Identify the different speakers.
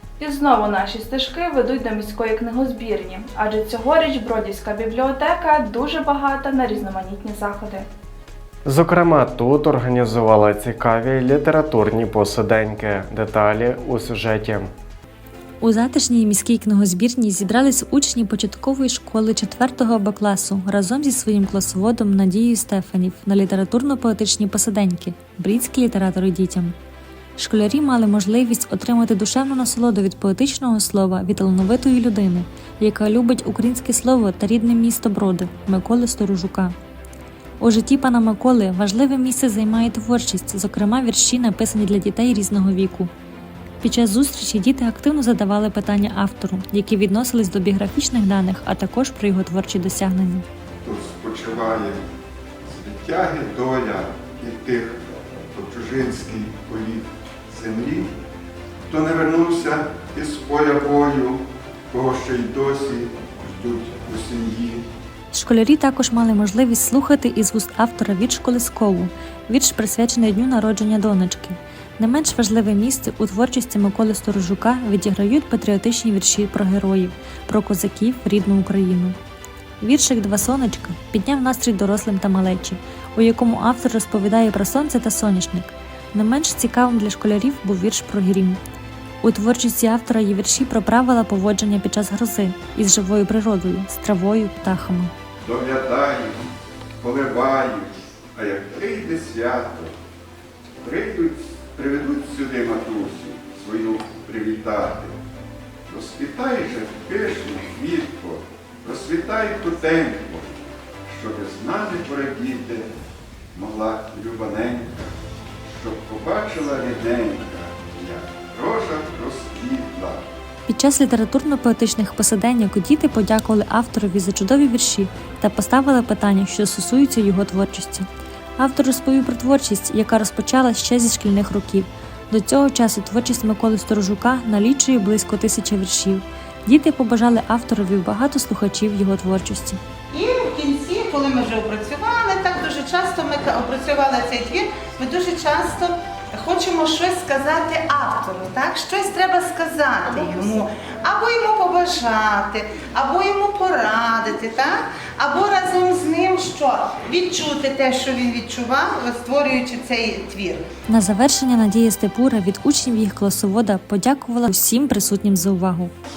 Speaker 1: І знову наші стежки ведуть до міської книгозбірні, адже цьогоріч Бродівська бібліотека дуже багата на різноманітні заходи.
Speaker 2: Зокрема, тут організували цікаві літературні посиденьки. Деталі у сюжеті.
Speaker 3: У затишній міській книгозбірні зібрались учні початкової школи 4-го Б класу разом зі своїм класоводом Надією Стефанів на літературно-поетичні посиденьки Брідські літератори дітям. Школярі мали можливість отримати душевну насолоду від поетичного слова від талановитої людини, яка любить українське слово та рідне місто Броди Миколи Сторожука. У житті пана Миколи важливе місце займає творчість, зокрема вірші, написані для дітей різного віку. Під час зустрічі діти активно задавали питання автору, які відносились до біографічних даних, а також про його творчі досягнення.
Speaker 4: Тут спочиває з доля і тих, хто чужинський політ землі, хто не вернувся із поля бою, кого ще й досі ждуть у сім'ї.
Speaker 3: Школярі також мали можливість слухати із вуст автора вірш Колискову, вірш присвячений дню народження донечки. Не менш важливе місце у творчості Миколи Сторожука відіграють патріотичні вірші про героїв, про козаків рідну Україну. Віршик Два сонечка підняв настрій дорослим та малечі, у якому автор розповідає про сонце та соняшник. Не менш цікавим для школярів був вірш про грім. У творчості автора є вірші про правила поводження під час грози із живою природою, з травою, птахами.
Speaker 4: Доглядають, поливають, а як прийде свято, сюди матусю свою привітати. Розквітай же пишно, квітко, розцвітай тутенько, щоби з нами порадіти могла любаненька, щоб побачила рідненька, як рожа розквітла.
Speaker 3: Під час літературно-поетичних посиденьок діти подякували авторові за чудові вірші та поставили питання, що стосуються його творчості. Автор розповів про творчість, яка розпочала ще зі шкільних років. До цього часу творчість Миколи Сторожука налічує близько тисячі віршів. Діти побажали авторові багато слухачів його творчості.
Speaker 5: І в кінці, коли ми вже опрацювали, так дуже часто ми опрацювали цей твір, ми дуже часто хочемо щось сказати автору, так? Щось треба сказати йому, або йому побажати, або йому порадити, так? Або разом з ним що? Відчути те, що він відчував, створюючи цей твір.
Speaker 3: На завершення Надія Степура від учнів їх класовода подякувала усім присутнім за увагу.